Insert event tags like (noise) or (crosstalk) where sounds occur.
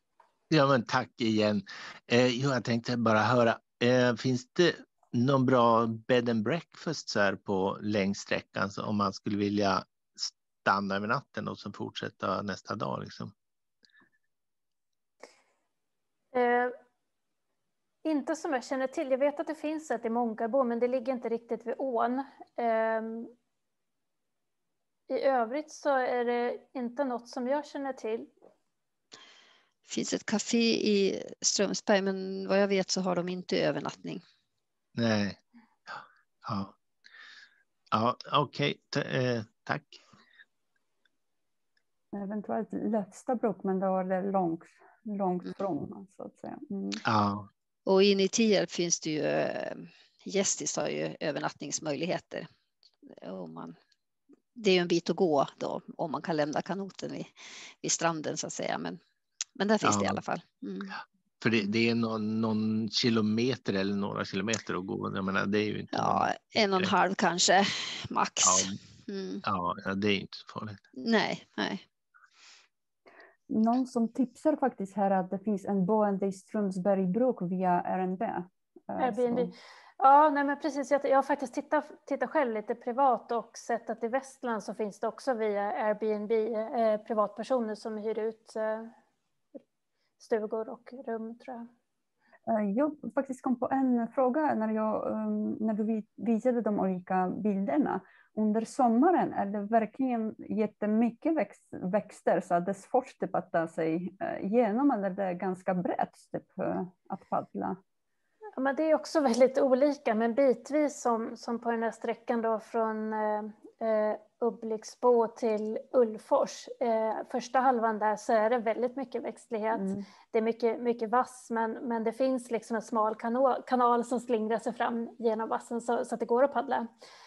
Ja, men tack igen. Eh, jag tänkte bara höra, eh, finns det någon bra bed and breakfast så här på längdsträckan så om man skulle vilja stanna över natten och sen fortsätta nästa dag? Liksom? Eh, inte som jag känner till. Jag vet att det finns ett i Månkarbo, men det ligger inte riktigt vid ån. Eh, I övrigt så är det inte något som jag känner till. Det finns ett café i Strömsberg, men vad jag vet så har de inte övernattning. Nej. Ja, ja okej. Okay. Eh, tack eventuellt Lövstabruk, men då är det långt, långt mm. från så att säga. Mm. Ja. Och in i Tierp finns det ju, äh, Gästis har ju övernattningsmöjligheter. Om man, det är ju en bit att gå då om man kan lämna kanoten vid, vid stranden så att säga. Men, men där finns ja. det i alla fall. Mm. För det, det är någon, någon, kilometer eller några kilometer att gå. Jag menar, det är ju inte ja, en och en halv kanske max. Ja, mm. ja, det är inte så farligt. Nej, nej någon som tipsar faktiskt här att det finns en boende i Strömsbergsbruk via RNB. Eh, Airbnb. Ja, nej men precis. Jag, jag har faktiskt tittat, tittat själv lite privat och sett att i Västland så finns det också via Airbnb eh, privatpersoner som hyr ut eh, stugor och rum tror jag. Eh, jag faktiskt kom på en fråga när, jag, um, när du visade de olika bilderna under sommaren är det verkligen jättemycket växt, växter så att det är svårt typ, att ta sig eh, igenom eller det är ganska brett typ, eh, att paddla. Ja, men det är också (laughs) väldigt olika, men bitvis som, som på den här sträckan då från eh, eh Ubbliksbo till Ullfors. Eh, första halvan där så är det väldigt mycket växtlighet. Mm. Det är mycket, mycket vass, men, men det finns liksom en smal kanal, kanal som slingrar sig fram genom vassen så, så att det går att paddla.